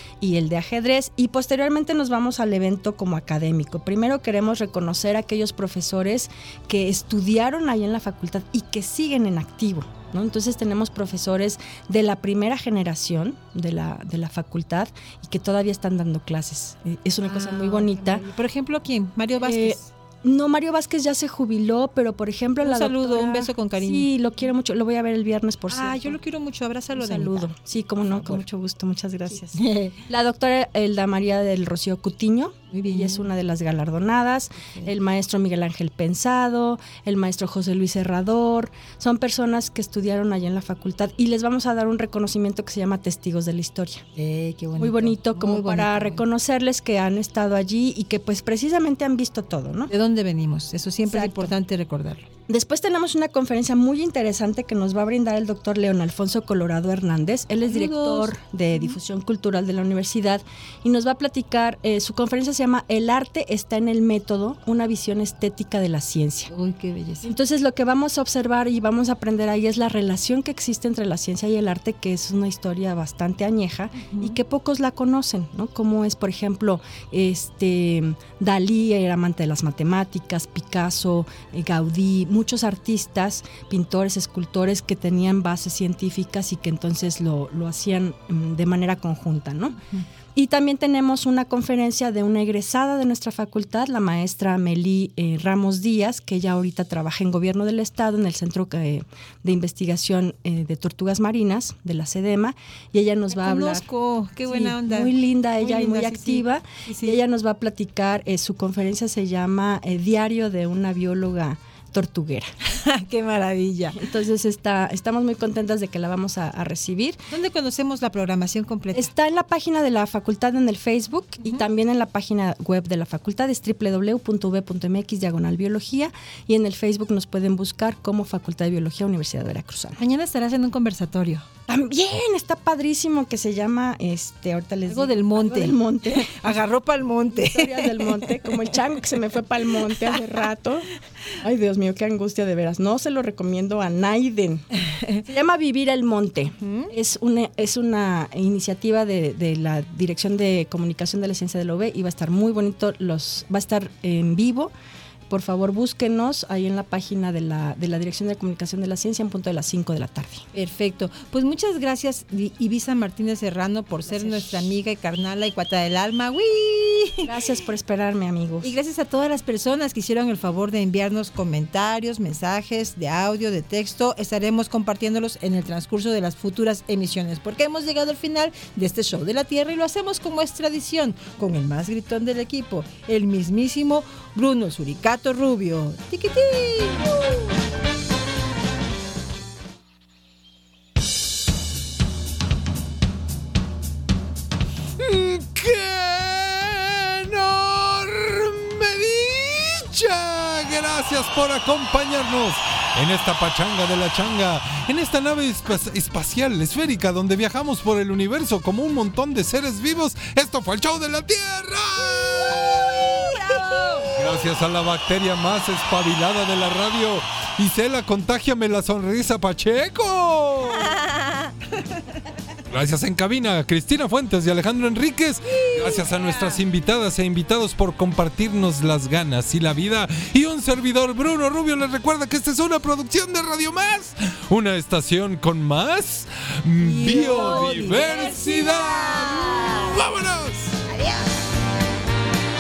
y el de ajedrez. Y posteriormente nos vamos al evento como académico. Primero queremos reconocer a aquellos profesores que estudiaron ahí en la facultad y que siguen en activo. ¿no? Entonces tenemos profesores de la primera generación de la, de la facultad y que todavía están dando clases. Eh, Es una cosa muy bonita. Por ejemplo, ¿quién? Mario Vázquez. Eh, no, Mario Vázquez ya se jubiló, pero por ejemplo Un la saludo, doctora- un beso con cariño. Sí, lo quiero mucho. Lo voy a ver el viernes por Ah, cierto. yo lo quiero mucho. Abrázalo Un de saludo. Sí, como no, con mucho gusto. Muchas gracias. La doctora Elda María del Rocío Cutiño, ella es una de las galardonadas. El maestro Miguel Ángel Pensado, el maestro José Luis Herrador. Son personas que estudiaron allá en la facultad y les vamos a dar un reconocimiento que se llama Testigos de la Historia. Eh, qué bonito. Muy bonito, como Muy para reconocerles que han estado allí y que pues precisamente han visto todo, ¿no? ¿De dónde venimos? Eso siempre es importante recordarlo. Después tenemos una conferencia muy interesante que nos va a brindar el doctor León Alfonso Colorado Hernández. Él es director de difusión cultural de la universidad y nos va a platicar, eh, su conferencia se llama El arte está en el método, una visión estética de la ciencia. Uy, qué belleza. Entonces lo que vamos a observar y vamos a aprender ahí es la relación que existe entre la ciencia y el arte, que es una historia bastante añeja y que pocos la conocen, ¿no? Como es, por ejemplo, este Dalí era amante de las matemáticas, Picasso, eh, Gaudí, muchos artistas, pintores, escultores que tenían bases científicas y que entonces lo, lo hacían mm, de manera conjunta, ¿no? Y también tenemos una conferencia de una egresada de nuestra facultad, la maestra Meli eh, Ramos Díaz, que ella ahorita trabaja en Gobierno del Estado, en el Centro eh, de Investigación eh, de Tortugas Marinas de la SEDEMA, y ella nos va a hablar. Qué buena Sí, onda. Muy linda Muy ella y muy sí, activa. Sí. Y ella nos va a platicar, eh, su conferencia se llama Diario de una bióloga tortuguera. qué maravilla. Entonces está, estamos muy contentas de que la vamos a, a recibir. ¿Dónde conocemos la programación completa? Está en la página de la facultad en el Facebook y también en la página web de la facultad es www.v.mx diagonal biología y en el Facebook nos pueden buscar como Facultad de Biología Universidad de Veracruzana. Mañana estarás en un conversatorio. También está padrísimo que se llama este ahorita les Algo digo, del monte. del monte. Agarró para el monte. Historias del monte, como el chango que se me fue para el monte hace rato. Ay, Dios mío, qué angustia de veras. No se lo recomiendo a Naiden. Se llama Vivir el Monte. Es una, es una iniciativa de, de la Dirección de Comunicación de la Ciencia del OVE y va a estar muy bonito. Los, va a estar en vivo. Por favor, búsquenos ahí en la página de la, de la Dirección de Comunicación de la Ciencia en punto de las 5 de la tarde. Perfecto. Pues muchas gracias, Ibiza Martínez Serrano, por ser nuestra amiga y carnala y cuata del alma. ¡Uy! Gracias por esperarme, amigos. Y gracias a todas las personas que hicieron el favor de enviarnos comentarios, mensajes de audio, de texto. Estaremos compartiéndolos en el transcurso de las futuras emisiones, porque hemos llegado al final de este show de la Tierra y lo hacemos como es tradición, con el más gritón del equipo, el mismísimo Bruno Suricato Rubio. ¡Tiquití! ¡Qué enorme dicha! Gracias por acompañarnos en esta pachanga de la changa, en esta nave espacial esférica donde viajamos por el universo como un montón de seres vivos. Esto fue el show de la Tierra. Gracias a la bacteria más espabilada de la radio, Isela, contágiame la sonrisa Pacheco. Gracias en cabina Cristina Fuentes y Alejandro Enríquez. Gracias a nuestras invitadas e invitados por compartirnos las ganas y la vida. Y un servidor, Bruno Rubio, les recuerda que esta es una producción de Radio Más. Una estación con más biodiversidad. ¡Vámonos! El